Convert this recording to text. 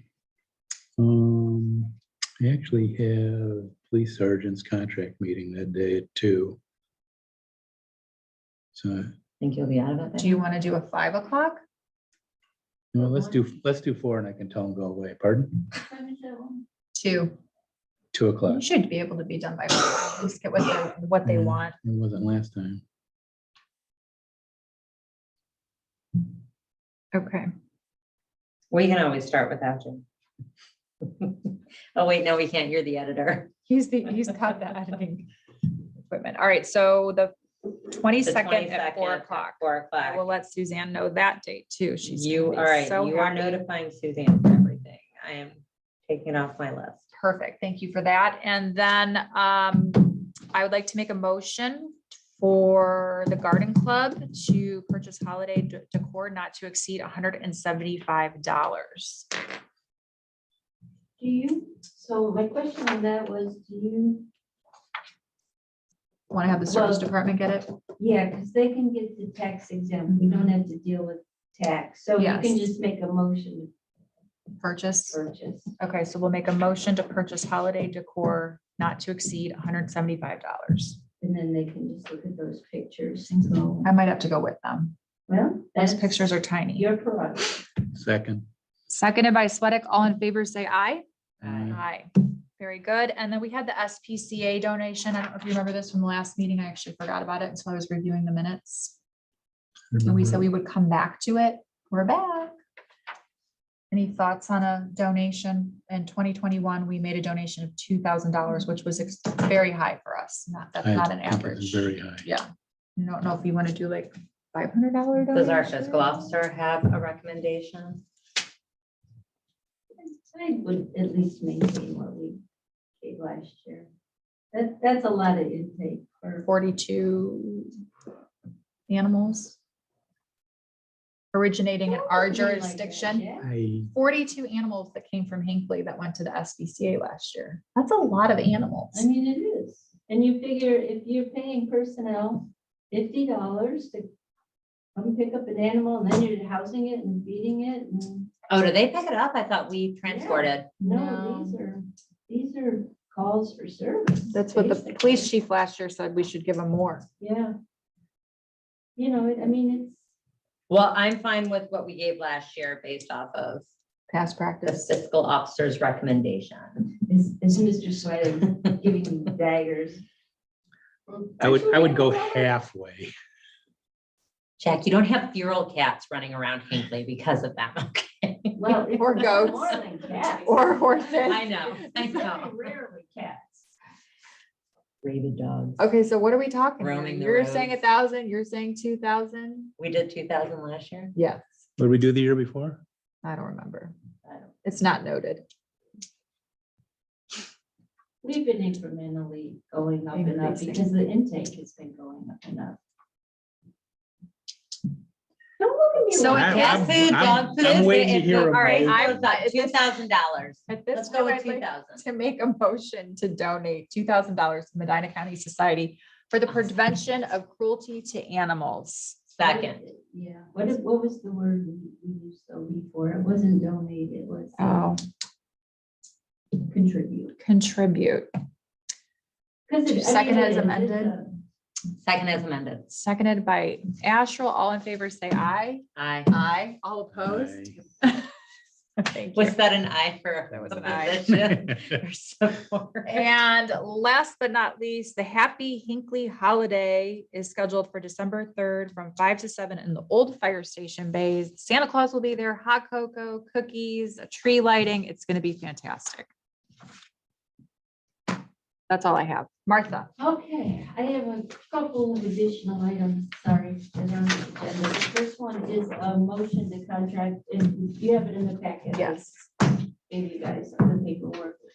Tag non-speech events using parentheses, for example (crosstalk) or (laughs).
Um, I actually have police sergeant's contract meeting that day at two. So, Think you'll be out of it? Do then? you want to do a five o'clock? well, let's do, let's do four and I can tell them go away. Pardon? Two. Two o'clock. You should be able to be done by, four. at least get what they, what they Yeah, want. It wasn't last time. Okay. We can always start without you. (laughs) Oh, wait, no, we can't. You're the editor. He's the, he's got the editing equipment. All right, so the The twenty-second at 22nd four at o'clock. Four I will o'clock. let Suzanne know that date too. She's. gonna You, all be right, so you are happy. notifying Suzanne for everything. I am taking it off my list. Perfect. Thank you for that. And then um, I would like to make a motion for the garden club to purchase holiday d- decor not to exceed hundred and seventy-five dollars. Do you, so my question on that was, do you, Want to have the service Well- department get it? yeah, because they can get the tax exempt, we don't have to deal with tax, so you can Yes. just make a motion Purchase? to purchase. Okay, so we'll make a motion to purchase holiday decor not to exceed hundred and seventy-five dollars. And then they can just look at those pictures and go, I might have to go with them. well, Those that's pictures are tiny. your prerogative. Second. Seconded by Sweattick. All in favor, say aye. uh, Aye. Very good. And then we had the SPCA donation. I don't know if you remember this from the last meeting. I actually forgot about it until I was reviewing the minutes. And we Mm-hmm. said we would come back to it. We're back. Any thoughts on a donation? In twenty twenty-one, we made a donation of two thousand dollars, which was ex- very high for us. Not, that's I not an think it's average. Very high. Yeah. I don't know if you want to do like five hundred dollar. Does our fiscal officer have a recommendation? I would at least maintain what we did last year. That, that's a lot of intake for, Forty-two animals originating in our jurisdiction. I, 42 animals that came from Hinckley that went to the SBCA last year. That's a lot of I animals. mean, it is, and you figure if you're paying personnel fifty dollars to come pick up an animal, and then you're housing it and feeding it, and Oh, do they pick it up? I thought we transported. No. no, these are, these are calls for service. That's what the basically. police chief last year said, we should give them more. Yeah. You know, it- I mean, Well, I'm fine with what we gave last year based off of Past the practice. fiscal officer's recommendation. it's, is, is Mr. Swedek giving you daggers? I would, I would go halfway. Jack, you don't have feral cats running around Hinckley because of that. (laughs) okay? Well, if Or not goats. more than cats. Or horses. I know, I know. Rarely cats. Rated dogs. Okay, so what are we talking? here? Roaming the You're saying a roads. thousand, you're saying two thousand? We did two thousand last year. Yes, What did we do the year before? I don't remember. I don't- It's not noted. We've been incrementally going up and up Increasing. because the intake has been going up and up. Don't look at me. So it cat I- like Cat I'm- food, I'm- dog food. I'm waiting to it's- hear a All right, vote. I was like, two thousand dollars. At this Let's point, go with I'd two like thousand. to make a motion to donate two thousand dollars to Medina County Society for the prevention of cruelty to animals. what it- Second, Yeah, what is, what was the word we we used so before? It wasn't donate, it was Oh, contribute. contribute. 'Cause it- I mean, Second it as is, it's amended. a- second as amended. Seconded by Asherle. All in favor, say aye. Aye. Aye. All opposed? Aye. (laughs) Thank you. Was that an aye for? That was the an aye. position (laughs) (laughs) or support? And last but not least, the Happy Hinkley Holiday is scheduled for December third from five to seven in the old fire station bays. Santa Claus will be there, hot cocoa, cookies, a tree lighting. It's going to be fantastic. That's all I have. Martha, Okay, I have a couple of additional items, sorry. that are on the agenda. The First one is a motion to contract, and you have it in the packet. Yes. Maybe you guys on the paperwork.